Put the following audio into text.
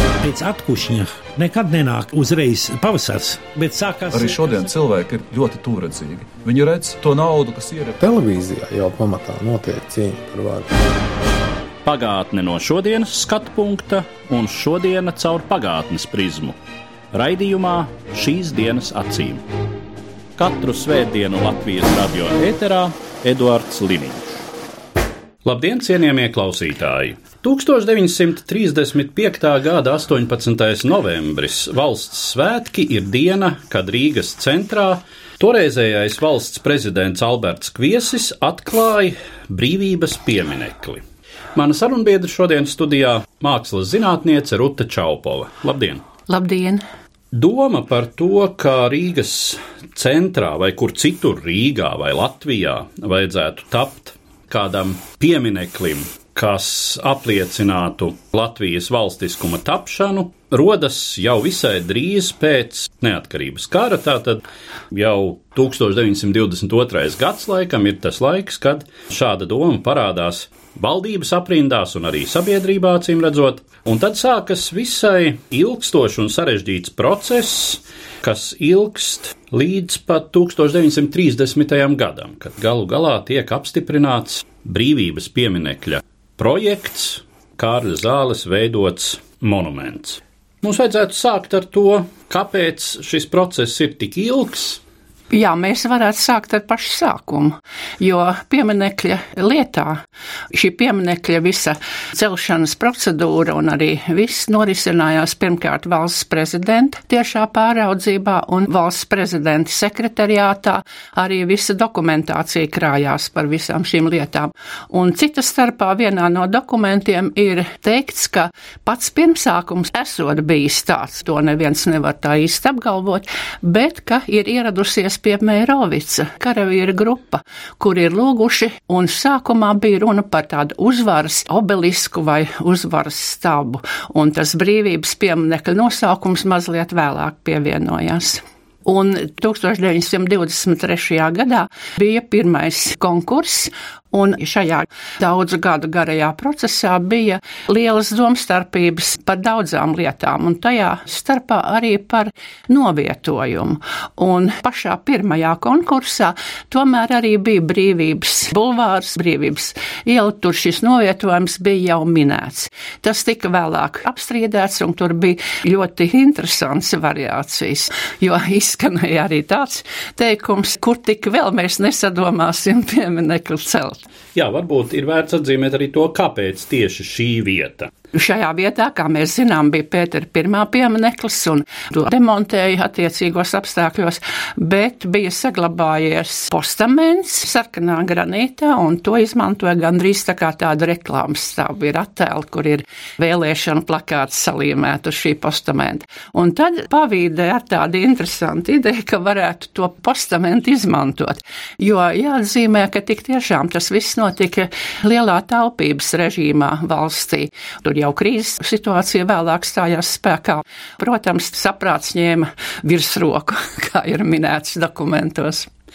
Pēc atpūšņa nekad nenāk uzreiz pavasars, bet sākās arī šodien cilvēki ir ļoti tūredzīgi. Viņi redz to naudu, kas ir televīzijā, jau pamatā notiek cīņa par varu. Pagātne no šodienas skatu punkta un šodienas caur pagātnes prizmu. Raidījumā šīs dienas acīm. Katru svētdienu Latvijas radio eterā Eduards Liniņš. Labdien, cienījamie klausītāji! 1935. gada 18. novembris valsts svētki ir diena, kad Rīgas centrā toreizējais valsts prezidents Alberts Kviesis atklāja brīvības pieminekli. Mana sarunbiedra šodien studijā - mākslas zinātniece Ruta Čaupova. Labdien! Labdien! Doma par to, ka Rīgas centrā vai kur citur Rīgā vai Latvijā vajadzētu tapt kādam piemineklim, kas apliecinātu Latvijas valstiskuma tapšanu, rodas jau visai drīz pēc neatkarības kara. Tātad jau 1922. gads laikam ir tas laiks, kad šāda doma parādās valdības aprindās un arī sabiedrībā, acīm redzot. Un tad sākas visai ilgstošs un sarežģīts process, kas ilgst līdz pat 1930. gadam, kad galu galā tiek apstiprināts brīvības pieminekļa projekts, Kārļa zāles veidots monuments. Mums vajadzētu sākt ar to, kāpēc šis process ir tik ilgs, Jā, mēs varētu sākt ar pašu sākumu, jo pieminekļa lietā šī pieminekļa visa celšanas procedūra un arī viss norisinājās pirmkārt valsts prezidenta tiešā pāraudzībā un valsts prezidenta sekretariātā arī visa dokumentācija krājās par visām šīm lietām. Un cita starpā vienā no dokumentiem ir teikts, ka pats pirmsākums esot bijis tāds, to neviens nevar tā īsti apgalvot, bet ka ir ieradusies pie Mērovica karavīra grupa, kur ir lūguši, un sākumā bija runa par tādu uzvaras obelisku vai uzvaras stabu, un tas brīvības pieminekļa nosaukums mazliet vēlāk pievienojās. Un 1923. gadā bija pirmais konkurss, Un šajā daudzu gadu garajā procesā bija lielas domstarpības par daudzām lietām, un tajā starpā arī par novietojumu. Un pašā pirmajā konkursā tomēr arī bija brīvības bulvārs, brīvības iela, tur šis novietojums bija jau minēts. Tas tika vēlāk apstrīdēts, un tur bija ļoti interesants variācijas, jo izskanēja arī tāds teikums, kur tik vēl mēs nesadomāsim pieminekli celt. Jā, varbūt ir vērts atzīmēt arī to, kāpēc tieši šī vieta. Šajā vietā, kā mēs zinām, bija Pētera pirmā piemineklis, un to demontēja attiecīgos apstākļos, bet bija saglabājies postaments sarkanā granītā, un to izmantoja gandrīz tā kā tādu reklāmas stāvu. Ir attēli, kur ir vēlēšana plakāts salīmēt uz šī postamenta. Un tad pavīdē ar tādu interesantu ideju, ka varētu to postamentu izmantot, jo jāatzīmē, ka tik tiešām tas viss notika lielā taupības režīmā valstī. Tur jau krīzes situācija vēlāk stājās spēkā. Protams, saprāts ņēma virsroku, kā ir minēts dokumentos.